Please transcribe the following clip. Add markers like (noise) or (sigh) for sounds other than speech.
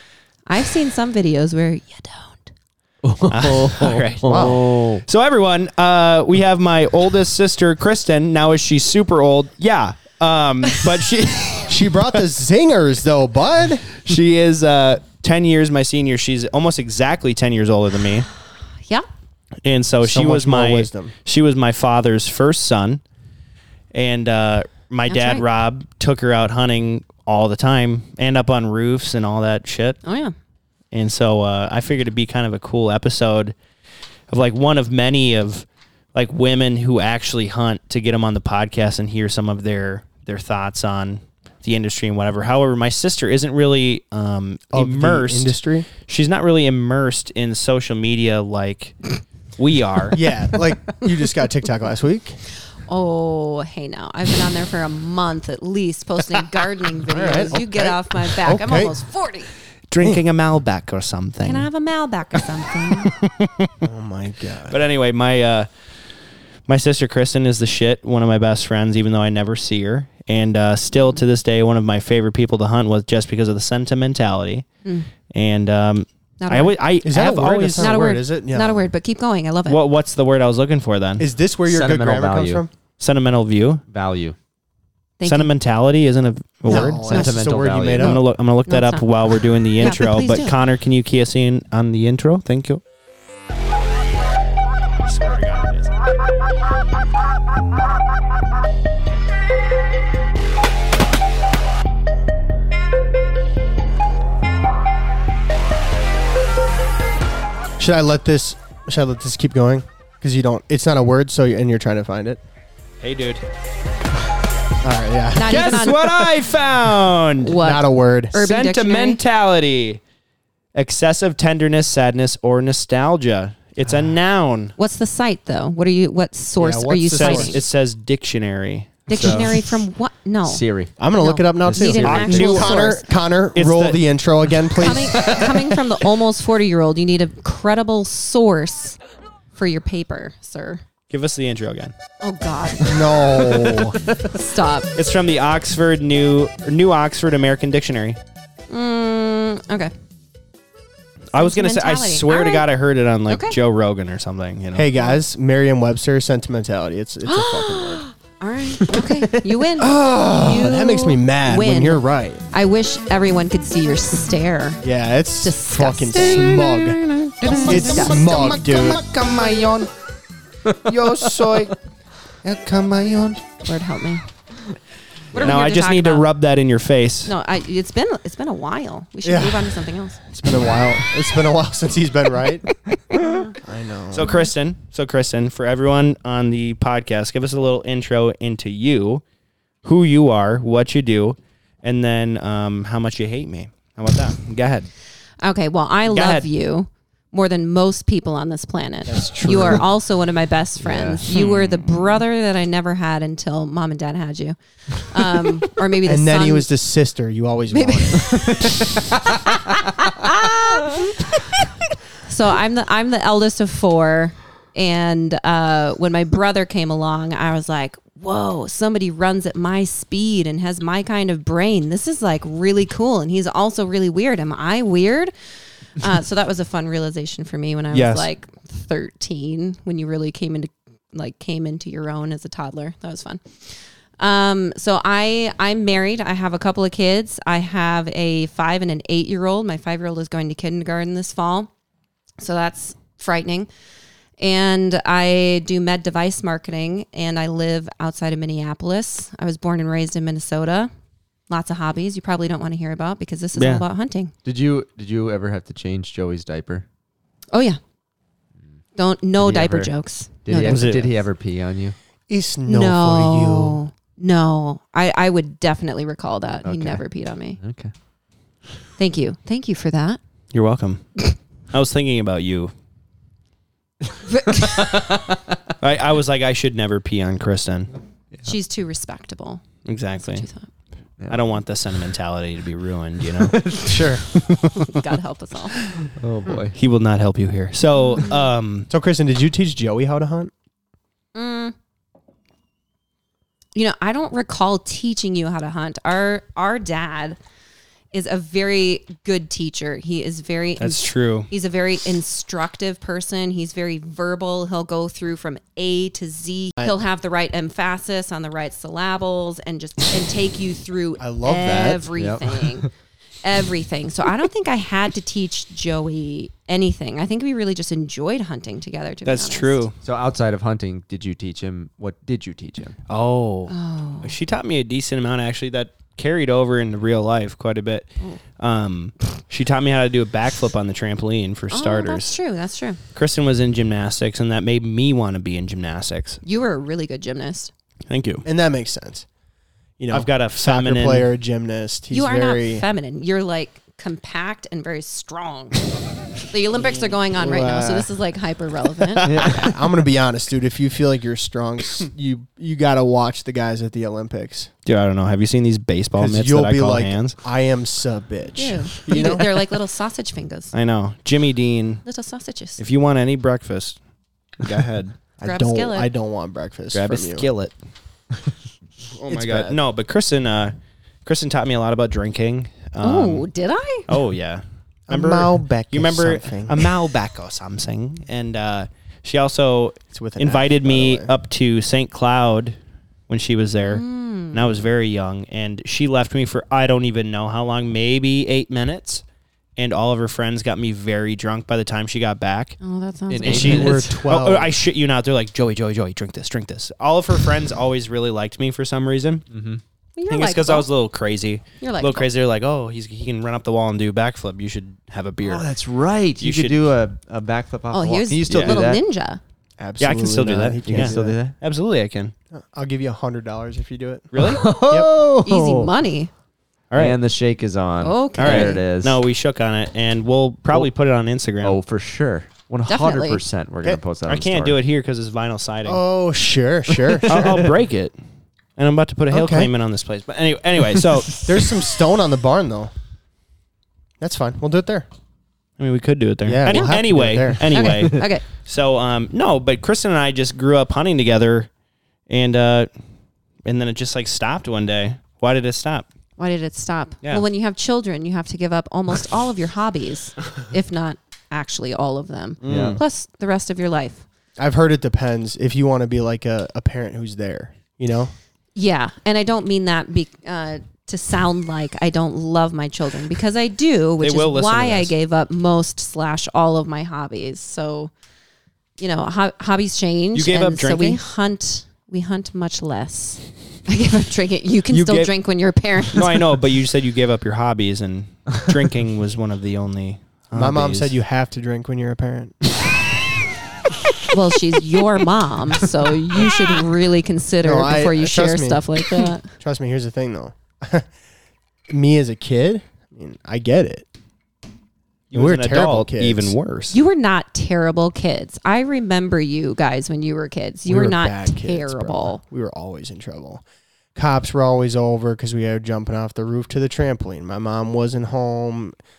I've seen some videos where you don't. (laughs) All right. So everyone, uh, we have my oldest sister Kristen. Now is she super old? Yeah. Um, but she (laughs) She brought the zingers though, bud. she is uh, ten years my senior. She's almost exactly ten years older than me. Yeah. and so, she much was more my wisdom. she was my father's first son and uh, my dad right. rob took her out hunting all the time and up on roofs and all that shit Oh yeah. and so uh, i figured it'd be kind of a cool episode of like one of many of like women who actually hunt to get them on the podcast and hear some of their their thoughts on the industry and whatever however my sister isn't really um, Of the immersed industry? she's not really immersed in social media like we (laughs) are Yeah, like you just got TikTok last week. Oh, hey now. I've been on there for a month at least (laughs) posting gardening videos. right, You get okay. off my back. I'm Okay. almost 40. drinking a Malbec or something. Can I have a Malbec or (laughs) something? (laughs) Oh my god. but anyway, my uh, my sister Kristen is the shit. One of my best friends, even though I never see her, and uh, still to this day, one of my favorite people to hunt with, just because of the sentimentality. And um, Hmm. Not a I, word. always, I Is that a have word? always. That's Not a word, is it? Yeah. Not a word, but keep going. I love it. What, what's the word I was looking for then? Is this where your good Sentimental grammar value. comes from? sentimental view. Value. Thank you. Sentimentality isn't a, a word. No, that's just a Sentimental word you value. made I'm gonna up. look. I'm gonna look No, that it's up not. while we're doing (laughs) the Yeah, but intro. please but do. Connor, can you key us in on the intro? Thank you. Should I let this? Should I let this keep going? Because you don't. It's not a word. So and you're trying to find it. Hey, dude. All right. Yeah. Not even Guess on- (laughs) what I found? What? Not a word. Urban Sentimentality. Excessive tenderness, sadness, or nostalgia. It's a noun. What's the site though? What are you? What source Yeah, are you what's Says- the citing? source? uh, it says dictionary. Dictionary from what? No. Siri. I'm gonna look No. it up now You too. need an I actual knew- Connor, source. Connor, It's roll the- the, intro again, please. Coming, coming from the almost forty-year-old, you need a credible source for your paper, sir. Give us the intro again. Oh God, no. stop. It's from the Oxford New New Oxford American Dictionary. Mm, okay. I was gonna say. I Sentimentality. swear to All God, I heard it on like Okay. Joe Rogan or something. You know. hey guys, Merriam-Webster sentimentality. It's it's a fucking word. All right. Okay. (laughs) You win. You That makes me mad win. when you're right. I wish everyone could see your stare. Yeah, it's Disgusting. fucking smug. It's smug, dude. Yo soy. Lord help me. What are we Now here I just talk need to about? rub that in your face. No, I, it's been it's been a while. We should Yeah. move on to something else. It's been a while. It's been a while since he's been (laughs) right. So Kristen, so Kristen, for everyone on the podcast, give us a little intro into you, who you are, what you do, and then um, how much you hate me. How about that? Go ahead. Okay, well, I love ahead. you more than most people on this planet. That's true. (laughs) You are also one of my best friends. You were the brother that I never had until mom and dad had you, (laughs) um, or maybe the And then he son- was the sister you (laughs) always wanted. So I'm the I'm the eldest of four, and uh, when my brother came along, I was like, "Whoa! Somebody runs at my speed and has my kind of brain. This is like really cool." And he's also really weird. Am I weird? Uh, so that was a fun realization for me when I was Yes. like 13, when you really came into like came into your own as a toddler. That was fun. Um, so I I'm married. I have a couple of kids. I have a five and an eight year old. My five year old is going to kindergarten this fall. So that's frightening. And I do med device marketing and I live outside of Minneapolis. I was born and raised in Minnesota. Lots of hobbies you probably don't want to hear about because this is Yeah. all about hunting. Did you did you ever have to change Joey's diaper? Oh yeah. Don't no Did he diaper ever- jokes. Did no he diaper ever, Was it- did he ever pee on you? It's no, jokes. for you. no. No. I, I would definitely recall that. He Okay. never peed on me. Okay. Thank you. Thank you for that. You're (coughs) welcome. I was thinking about you. (laughs) I, I was like, I should never pee on Kristen. She's too respectable. Exactly. She thought. I don't want the sentimentality to be ruined, you (laughs) know? Sure. God help us all. Oh boy. he will not help you here. So, um, So, Kristen, did you teach Joey how to hunt? you know, I don't recall teaching you how to hunt. Our our dad is a very good teacher. He is very That's true. He's a very instructive person. He's very verbal. He'll go through from A to Z. He'll have the right emphasis on the right syllables and just and take you through I love that. Yep. everything. everything. So I don't think I had to teach Joey anything. I think we really just enjoyed hunting together to be That's honest. true. So outside of hunting, did you teach him? What did you teach him? Oh. She taught me a decent amount actually that carried over into real life quite a bit. Oh. Um, she taught me how to do a backflip on the trampoline for Oh, that's starters. true. That's true. Kristen was in gymnastics and that made me want to be in gymnastics. You were a really good gymnast. Thank you. and that makes sense. You know, I've got a soccer feminine player, a gymnast. He's you are very not feminine. You're like compact and very strong. (laughs) the Olympics are going on right now, so this is like hyper relevant. (laughs) I'm gonna be honest, dude. If you feel like you're strong, s- you you gotta watch the guys at the Olympics. Dude, I don't know. Have you seen these baseball mitts you'll that I be call like, hands? I am sub bitch. Ew. You know? They're like little sausage fingers, I know. Jimmy Dean, little sausages. if you want any breakfast, go (laughs) ahead. I Grab a don't. skillet. I don't want breakfast. Grab a from you. skillet. oh my It's god. bad. No, but Kristen uh Kristen taught me a lot about drinking. Um, oh, did I? Oh yeah. A Malbec you or remember something. a Malbec or something? And uh, she also It's with an invited F, by me the way. up to St. Cloud when she was there, Hmm. and I was very young. And she left me for I don't even know how long, maybe eight minutes. And all of her friends got me very drunk by the time she got back. Oh, that sounds. In good. eight She were minutes. Oh, 12. oh, I shit you not. They're like Joey, Joey, Joey, drink this, drink this. All of her friends always really liked me for some reason. Mm-hmm. You're I think it's because I likable. was a little crazy. You're a little likable. crazy. They're like, oh, he's, he can run up the wall and do a backflip. You should have a beer. Oh, that's right. You, You could should- do a, a backflip off. Oh, the wall. here's Can you still Yeah. do little that? ninja. Absolutely yeah, I can still do not. that. He You can't can do still that. Absolutely, I can. I'll give you a hundred dollars if you do it. Really? (laughs) All Oh, Easy money. right. And the shake is on. Okay. All right. There it is. No, we shook on it, and we'll probably put it on Instagram. Oh, for sure. One hundred percent. We're gonna Okay. post that. I can't do it here because it's vinyl siding. Oh sure, sure. (laughs) sure. I'll, I'll break it, and I'm about to put a hail Okay. claim in on this place. But anyway, anyway, (laughs) so There's some stone on the barn though. That's fine. We'll do it there. I mean, we could do it there. Yeah, Any- we'll have to do it anyway, there. (laughs) anyway. (laughs) Okay. okay. So um, no, but Kristen and I just grew up hunting together, and uh, and then it just like stopped one day. Why did it stop? Why did it stop? Yeah. Well, when you have children, you have to give up almost all of your hobbies, if not actually all of them, Yeah. plus the rest of your life. I've heard it depends if you want to be like a, a parent who's there. You know, Yeah, and I don't mean that be, uh, to sound like I don't love my children because I do, which will is listen to why I this. gave up most slash all of my hobbies. So, you know, ho- hobbies change. You gave and up so we drinking? hunt. We hunt much less. (laughs) I gave up drinking. You can You still gave- drink when you're a parent. No, I know, but you said you gave up your hobbies, and (laughs) drinking was one of the only. my mom hobbies. said you have to drink when you're a parent. (laughs) well, she's your mom, so you should really consider No, it I- before you trust share me. stuff like that. Trust me. Here's the thing though. (laughs) me as a kid, I mean, I get it. you We're were terrible terrible. kids. Even worse. You were not terrible kids. I remember you guys when you were kids. You We were, not bad kids, bro. terrible. we were always in trouble. Cops were always over because we were jumping off the roof to the trampoline. My mom wasn't home.